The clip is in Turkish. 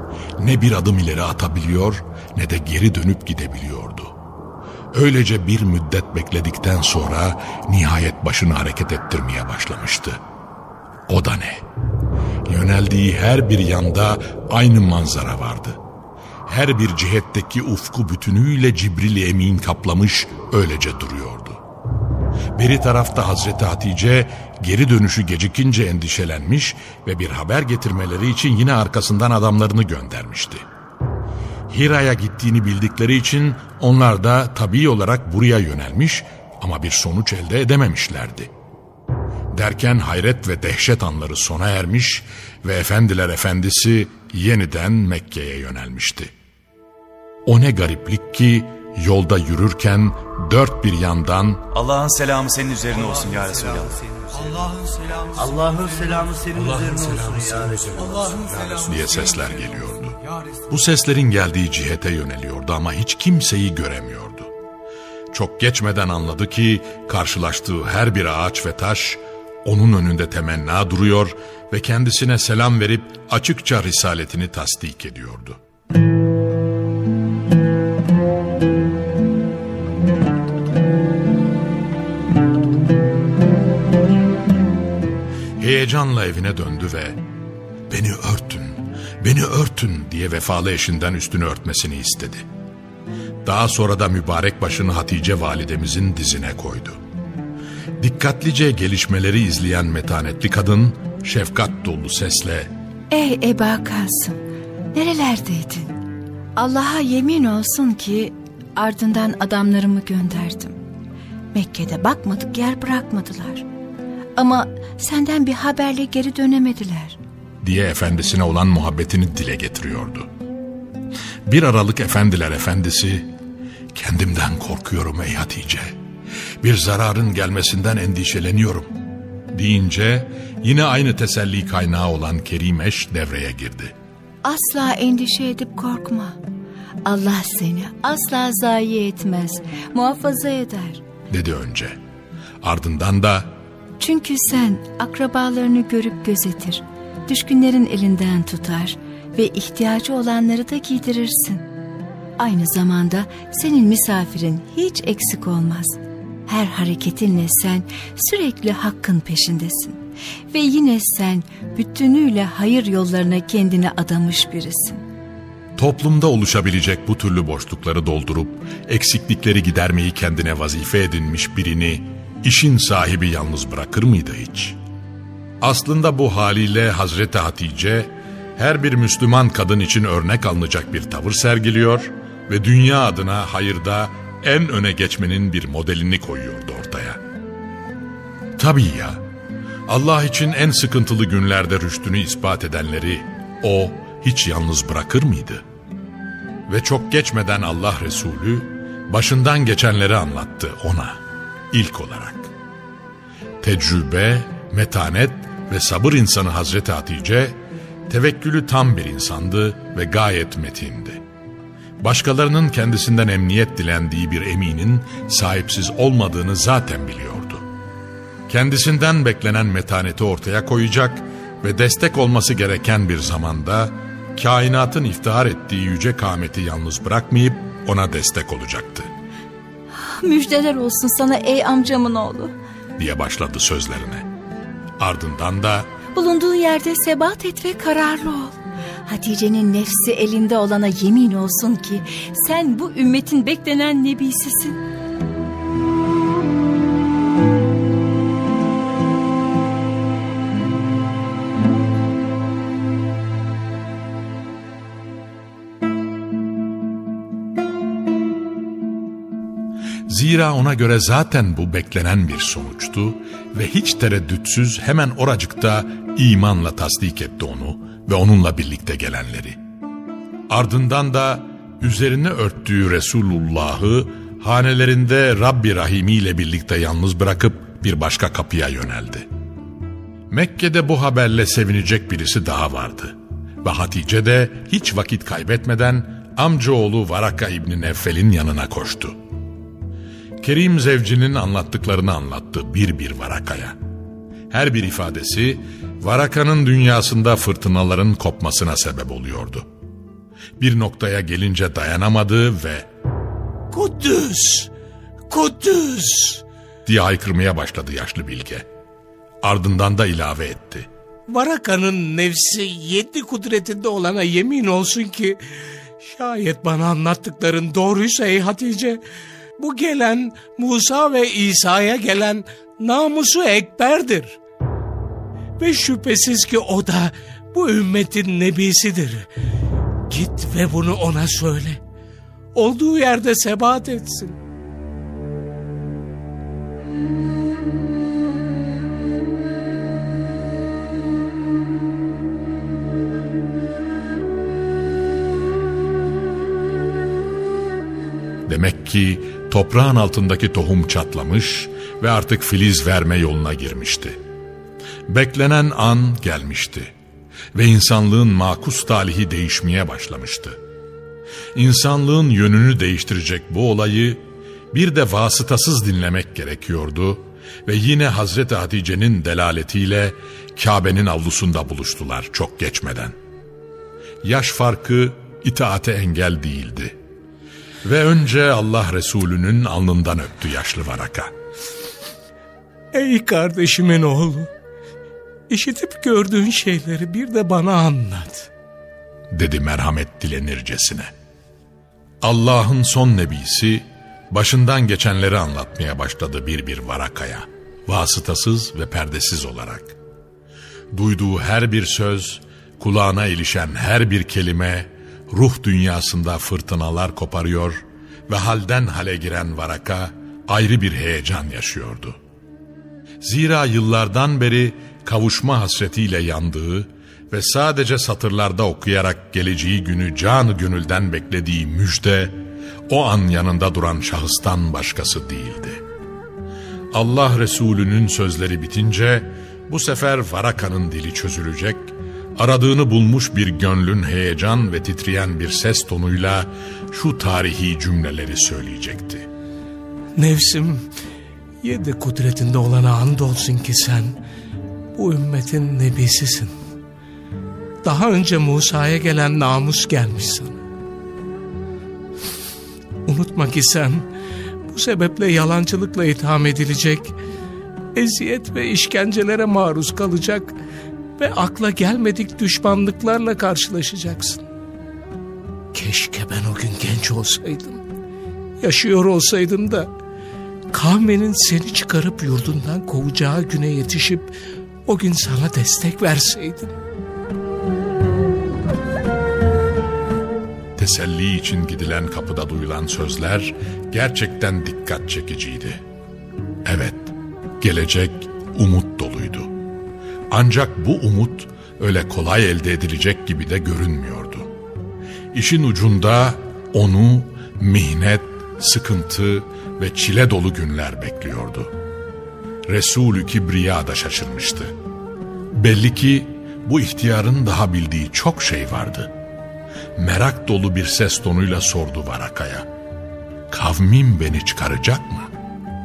Ne bir adım ileri atabiliyor ne de geri dönüp gidebiliyordu. Öylece bir müddet bekledikten sonra nihayet başını hareket ettirmeye başlamıştı. O da ne? Yöneldiği her bir yanda aynı manzara vardı. Her bir cihetteki ufku bütünüyle Cibril Emin kaplamış öylece duruyordu. Beri tarafta Hazreti Hatice geri dönüşü gecikince endişelenmiş ve bir haber getirmeleri için yine arkasından adamlarını göndermişti. Hira'ya gittiğini bildikleri için onlar da tabii olarak buraya yönelmiş ama bir sonuç elde edememişlerdi. Derken hayret ve dehşet anları sona ermiş ve efendiler efendisi yeniden Mekke'ye yönelmişti. O ne gariplik ki yolda yürürken dört bir yandan Allah'ın selamı senin üzerine olsun ya Resulallah. Allah'ın selamı Allah'ın selamı senin üzerine olsun ya Resulallah. Diye sesler geliyordu. Bu seslerin geldiği cihete yöneliyordu ama hiç kimseyi göremiyordu. Çok geçmeden anladı ki karşılaştığı her bir ağaç ve taş onun önünde temenna duruyor ve kendisine selam verip açıkça risaletini tasdik ediyordu. Heyecanla evine döndü ve beni örtün, beni örtün diye vefalı eşinden üstünü örtmesini istedi. Daha sonra da mübarek başını Hatice validemizin dizine koydu. Dikkatlice gelişmeleri izleyen metanetli kadın şefkat dolu sesle Ey Eba Kasım, nerelerdeydin? Allah'a yemin olsun ki ardından adamlarımı gönderdim. Mekke'de bakmadık yer bırakmadılar. Ama senden bir haberle geri dönemediler. diye efendisine olan muhabbetini dile getiriyordu. Bir aralık efendiler efendisi, kendimden korkuyorum ey Hatice, bir zararın gelmesinden endişeleniyorum deyince yine aynı teselli kaynağı olan Kerimeş devreye girdi. Asla endişe edip korkma. Allah seni asla zayi etmez, muhafaza eder. dedi önce. Ardından da Çünkü sen akrabalarını görüp gözetir, düşkünlerin elinden tutar ve ihtiyacı olanları da giydirirsin. Aynı zamanda senin misafirin hiç eksik olmaz. Her hareketinle sen sürekli hakkın peşindesin. Ve yine sen bütünüyle hayır yollarına kendini adamış birisin. toplumda oluşabilecek bu türlü boşlukları doldurup eksiklikleri gidermeyi kendine vazife edinmiş birini işin sahibi yalnız bırakır mıydı hiç? Aslında bu haliyle Hazreti Hatice her bir Müslüman kadın için örnek alınacak bir tavır sergiliyor ve dünya adına hayırda en öne geçmenin bir modelini koyuyordu ortaya. Tabii ya, Allah için en sıkıntılı günlerde rüştünü ispat edenleri o hiç yalnız bırakır mıydı? Ve çok geçmeden Allah Resulü başından geçenleri anlattı ona ilk olarak. Tecrübe, metanet ve sabır insanı Hazreti Hatice tevekkülü tam bir insandı ve gayet metindi. Başkalarının kendisinden emniyet dilendiği bir eminin sahipsiz olmadığını zaten biliyordu. Kendisinden beklenen metaneti ortaya koyacak ve destek olması gereken bir zamanda kainatın iftihar ettiği yüce kâmeti yalnız bırakmayıp ona destek olacaktı Müjdeler olsun sana ey amcamın oğlu. diye başladı sözlerine. Ardından da Bulunduğun yerde sebat et ve kararlı ol. Hatice'nin nefsi elinde olana yemin olsun ki sen bu ümmetin beklenen nebisisin. Zira ona göre zaten bu beklenen bir sonuçtu ve hiç tereddütsüz hemen oracıkta imanla tasdik etti onu ve onunla birlikte gelenleri. Ardından da üzerine örttüğü Resulullah'ı hanelerinde Rabbi Rahimi ile birlikte yalnız bırakıp bir başka kapıya yöneldi. Mekke'de bu haberle sevinecek birisi daha vardı. Ve Hatice de hiç vakit kaybetmeden amcaoğlu Varaka İbni Neffel'in yanına koştu. Kerim Zevci'nin anlattıklarını anlattı bir bir Varaka'ya. Her bir ifadesi Varaka'nın dünyasında fırtınaların kopmasına sebep oluyordu. Bir noktaya gelince dayanamadı ve Kudüs! Kudüs! diye haykırmaya başladı yaşlı bilge. Ardından da ilave etti. Varaka'nın nefsi yedi kudretinde olana yemin olsun ki Şayet bana anlattıkların doğruysa ey Hatice, bu gelen Musa ve İsa'ya gelen namusu ekberdir. Ve şüphesiz ki o da bu ümmetin nebisidir. Git ve bunu ona söyle. Olduğu yerde sebat etsin. Demek ki toprağın altındaki tohum çatlamış ve artık filiz verme yoluna girmişti. Beklenen an gelmişti ve insanlığın makus talihi değişmeye başlamıştı. İnsanlığın yönünü değiştirecek bu olayı bir de vasıtasız dinlemek gerekiyordu ve yine Hazreti Hatice'nin delaletiyle Kabe'nin avlusunda buluştular çok geçmeden. Yaş farkı itaate engel değildi. Ve önce Allah Resulü'nün alnından öptü yaşlı varaka. Ey kardeşimin oğlu, işitip gördüğün şeyleri bir de bana anlat. Dedi merhamet dilenircesine. Allah'ın son nebisi başından geçenleri anlatmaya başladı bir bir varakaya. Vasıtasız ve perdesiz olarak. Duyduğu her bir söz, kulağına ilişen her bir kelime, ruh dünyasında fırtınalar koparıyor ve halden hale giren Varaka ayrı bir heyecan yaşıyordu. Zira yıllardan beri kavuşma hasretiyle yandığı ve sadece satırlarda okuyarak geleceği günü canı gönülden beklediği müjde, o an yanında duran şahıstan başkası değildi. Allah Resulü'nün sözleri bitince, bu sefer Varaka'nın dili çözülecek aradığını bulmuş bir gönlün heyecan ve titreyen bir ses tonuyla şu tarihi cümleleri söyleyecekti. Nefsim yedi kudretinde olana andolsun ki sen bu ümmetin nebisisin. Daha önce Musa'ya gelen namus gelmiş sana. Unutma ki sen bu sebeple yalancılıkla itham edilecek, eziyet ve işkencelere maruz kalacak ve akla gelmedik düşmanlıklarla karşılaşacaksın. Keşke ben o gün genç olsaydım. Yaşıyor olsaydım da kavmenin seni çıkarıp yurdundan kovacağı güne yetişip o gün sana destek verseydim. Teselli için gidilen kapıda duyulan sözler gerçekten dikkat çekiciydi. Evet, gelecek umut doluydu. Ancak bu umut öyle kolay elde edilecek gibi de görünmüyordu. İşin ucunda onu mihnet, sıkıntı ve çile dolu günler bekliyordu. Resulü Kibriya da şaşırmıştı. Belli ki bu ihtiyarın daha bildiği çok şey vardı. Merak dolu bir ses tonuyla sordu Varaka'ya. Kavmim beni çıkaracak mı?